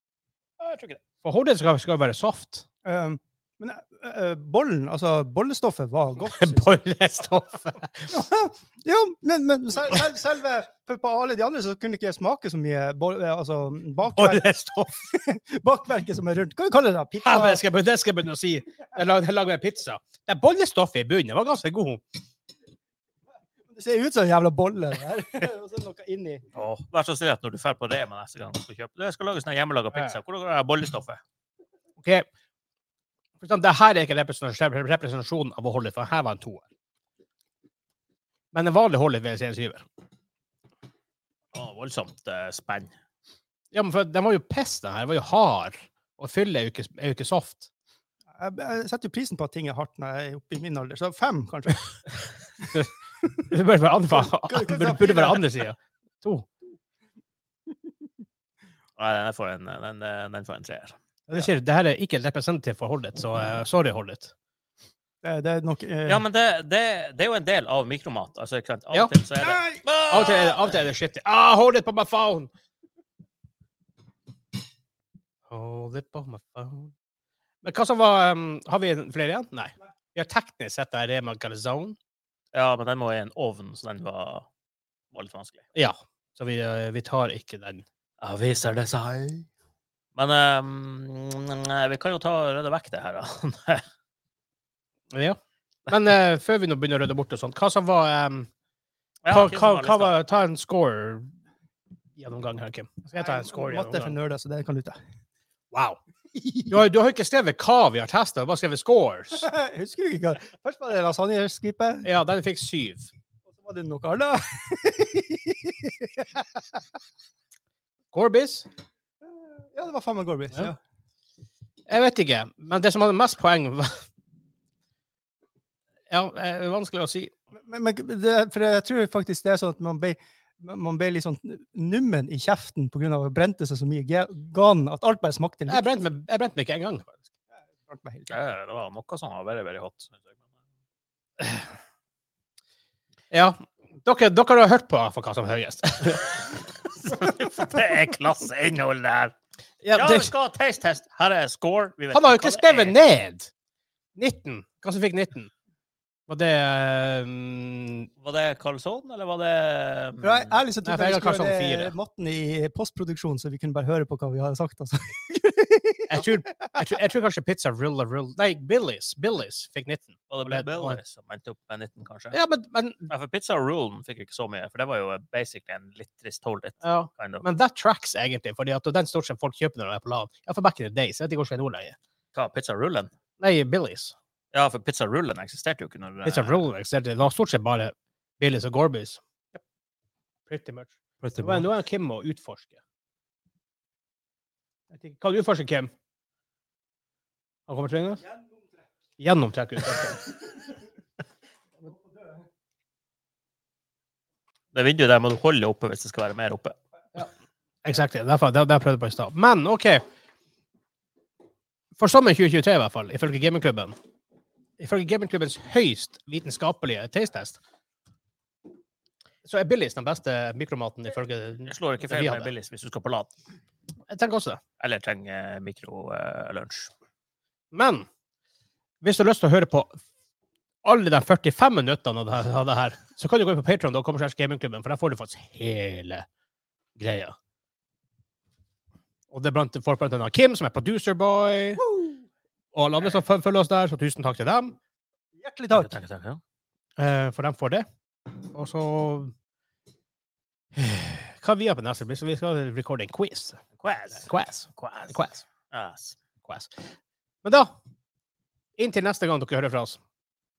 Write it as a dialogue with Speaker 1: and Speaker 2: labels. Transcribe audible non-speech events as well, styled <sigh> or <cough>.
Speaker 1: Ja, Jeg tror ikke det.
Speaker 2: For hold it skal, skal være soft.
Speaker 3: Um, men eh, eh, bollen, altså bollestoffet, var
Speaker 2: <laughs>
Speaker 3: godt. synes jeg.
Speaker 2: Bollestoffet.
Speaker 3: <laughs> ja, men, men sel, sel, selve på- på alle de andre så kunne ikke jeg smake så mye boll, eh, altså, bakverk,
Speaker 2: Bollestoff.
Speaker 3: bakverket som er rundt. Hva kaller vi det? da?
Speaker 2: Ja, men
Speaker 3: Pizza?
Speaker 2: jeg skal, begynne- det skal jeg begynne å si. Jeg lag- jeg lager en pizza. Det bollestoffet i bunnen var ganske god.
Speaker 3: Det ser ut som en jævla bolle. det her. Og så er det noe inni.
Speaker 1: Åh, vær så snill at når du drar på Rema neste gang du skal kjøpe Du, Jeg skal lage sånn her hjemmelaga pizza. Hvor er bollestoffet?
Speaker 2: Ok. For eksempel, Det her er ikke representasjon- representasjonen av å holde it, for her var en toer. Men en vanlig hold it vil jeg si en syver.
Speaker 1: Å, voldsomt eh, spenn.
Speaker 2: Ja, men for den var jo piss, den her. Den var jo hard. Og fyllet er jo ikke, er jo ikke soft. <laughs>
Speaker 3: Jeg, jeg setter jo prisen på at ting er hardt når jeg er oppe i min alder, så fem, kanskje.
Speaker 2: Det burde være andre,
Speaker 3: kan- kan-
Speaker 2: burde- burde være andre sida. To.
Speaker 1: Nei, den får en, den, eh, den får en treer.
Speaker 2: Ja, Det, sier, det her er ikke representativt for Holdet, så eh, sorry, Holdet.
Speaker 3: Det, det er nok eh,
Speaker 1: Ja, men det, det, det er jo en del av mikromat. Altså, ikke sant? Av
Speaker 2: Ja.
Speaker 1: og til så er det
Speaker 3: Nei!
Speaker 2: Av og til er det, av og til er det shit. Ah, hold it på my phone! Hold it på my phone. Men hva som var um, Har vi flere igjen? Nei. Vi har teknisk sett det her Rema Galzone.
Speaker 1: Ja, men den må i en ovn, så den var, var litt vanskelig.
Speaker 2: Ja. Så vi, eh, vi tar ikke den.
Speaker 1: Ja, viser det seg. Men eh, vi kan jo ta rydde vekk det her, da. <laughs>
Speaker 2: Ja. Men eh, før vi nå begynner å rydde bort og sånt, hva som var um,
Speaker 1: Ja,
Speaker 2: hva,
Speaker 1: Kim
Speaker 2: hva,
Speaker 1: som har
Speaker 2: hva
Speaker 1: lista.
Speaker 2: var Ta en score gjennomgang her, Kim. Skal jeg ta en score
Speaker 3: Matte er for
Speaker 2: gjennomgang?
Speaker 3: nerder, så det kan du ta.
Speaker 2: Wow. Du har, du har ikke skrevet hva vi har testa, du har bare skrevet
Speaker 1: <laughs>
Speaker 2: scores.
Speaker 3: Jeg <laughs> husker ikke hva. Først var det lasagneskipe,
Speaker 2: Ja, den fikk syv.
Speaker 3: og så var det noe annet. <laughs>
Speaker 2: Gorbis?
Speaker 3: Ja, det var faen meg Gorbis.
Speaker 2: Ja.
Speaker 3: Ja.
Speaker 2: Jeg vet ikke, men det som hadde mest poeng, var Ja, eh, vanskelig å si.
Speaker 3: Men, men det, for jeg tror faktisk det er sånn at man ble, man ble litt sånn nummen i kjeften pga. at det brente seg så mye ge- gan at alt bare smakte
Speaker 2: Jeg
Speaker 3: litt.
Speaker 2: brente meg, jeg brente meg ikke engang.
Speaker 3: rart med hele tiden.
Speaker 1: Ja, det var noe som var veldig, veldig hot. synes jeg.
Speaker 2: Ja. Dere, dere har hørt på for hva som er høyest.
Speaker 1: <laughs> Det er klasseinnhold, det her.
Speaker 2: <laughs> Ja,
Speaker 1: Ja,
Speaker 2: det,
Speaker 1: vi skal ha taste-test. Her er score. Vi vet
Speaker 2: han har jo
Speaker 1: hva
Speaker 2: ikke
Speaker 1: det
Speaker 2: skrevet
Speaker 1: er.
Speaker 2: ned! 19. Hva som fikk 19? Var det mm,
Speaker 1: Var det calzone, eller var det mm,
Speaker 3: For jeg, ærlig så
Speaker 2: Nei,
Speaker 3: trodde
Speaker 2: for jeg har
Speaker 3: jeg vi skulle
Speaker 2: kanskje
Speaker 3: gjøre
Speaker 2: fire.
Speaker 3: det matten i postproduksjon, så vi kunne bare høre på hva vi hadde sagt. Altså. <laughs>
Speaker 2: jeg, tror, jeg, tror, jeg tror kanskje pizza Rilla Rilla Nei, Billies. Billies fikk 19.
Speaker 1: Var det
Speaker 2: Ble-
Speaker 1: Black Belly som endte opp med 19, kanskje?
Speaker 2: Ja, men, men,
Speaker 1: Nei, for Pizza Rule fikk ikke så mye, for det var jo basically en litt trist hold it.
Speaker 2: ja.
Speaker 1: Kind of.
Speaker 2: men that tracks egentlig, fordi at den stort sett folk kjøper når de er på lav. Ja, for back in the days. Jeg vet ikke hvordan ord det er.
Speaker 1: Hva, Pizza Rullen?
Speaker 2: Nei, Billies.
Speaker 1: Ja, for Pizza Rullen eksisterte jo ikke når eh,
Speaker 2: Pizza Rilla eksisterte. Det var stort sett bare Billies og Gorbys. Pretty much. Nå er- nå er Kim å utforske. Jeg tenker, Hva du utforsker Kim? Han kommer til å ringe oss? Gjennomtrekk utforsker.
Speaker 1: Det vinduet der må du holde oppe hvis det skal være mer oppe.
Speaker 2: <laughs> Exactly. Derfor, det, det prøvde jeg på i stad. Men OK. For sommeren 2023, i hvert fall, ifølge gamingklubben Ifølge gamingklubbens høyst vitenskapelige taste-test, så er Billies den beste mikromaten ifølge
Speaker 1: Jeg slår ikke
Speaker 2: Det vi
Speaker 1: feil med
Speaker 2: hadde.
Speaker 1: Billis hvis du skal på LAN,
Speaker 2: Jeg tenker også det.
Speaker 1: eller trenger eh, mikrolunsj.
Speaker 2: Men hvis du har lyst til å høre på alle de 45 minuttene av det her- av det her, så kan du gå inn på Patreon og komme til Gamingklubben, for der får du faktisk hele greia. Og det er blant folk blant annet Kim, som er producerboy, og alle andre som føl- følger oss der, så tusen takk til dem,
Speaker 3: Hjertelig takk.
Speaker 1: Takk, takk, ja.
Speaker 2: eh, for de får det. Og så eh, Hva vi har på neste? Så vi skal recorde en quiz.
Speaker 1: Quaz.
Speaker 2: Quiz.
Speaker 1: Quaz.
Speaker 2: Quiz.
Speaker 1: Quaz.
Speaker 2: Quest. Men da, inntil neste gang dere hører fra oss,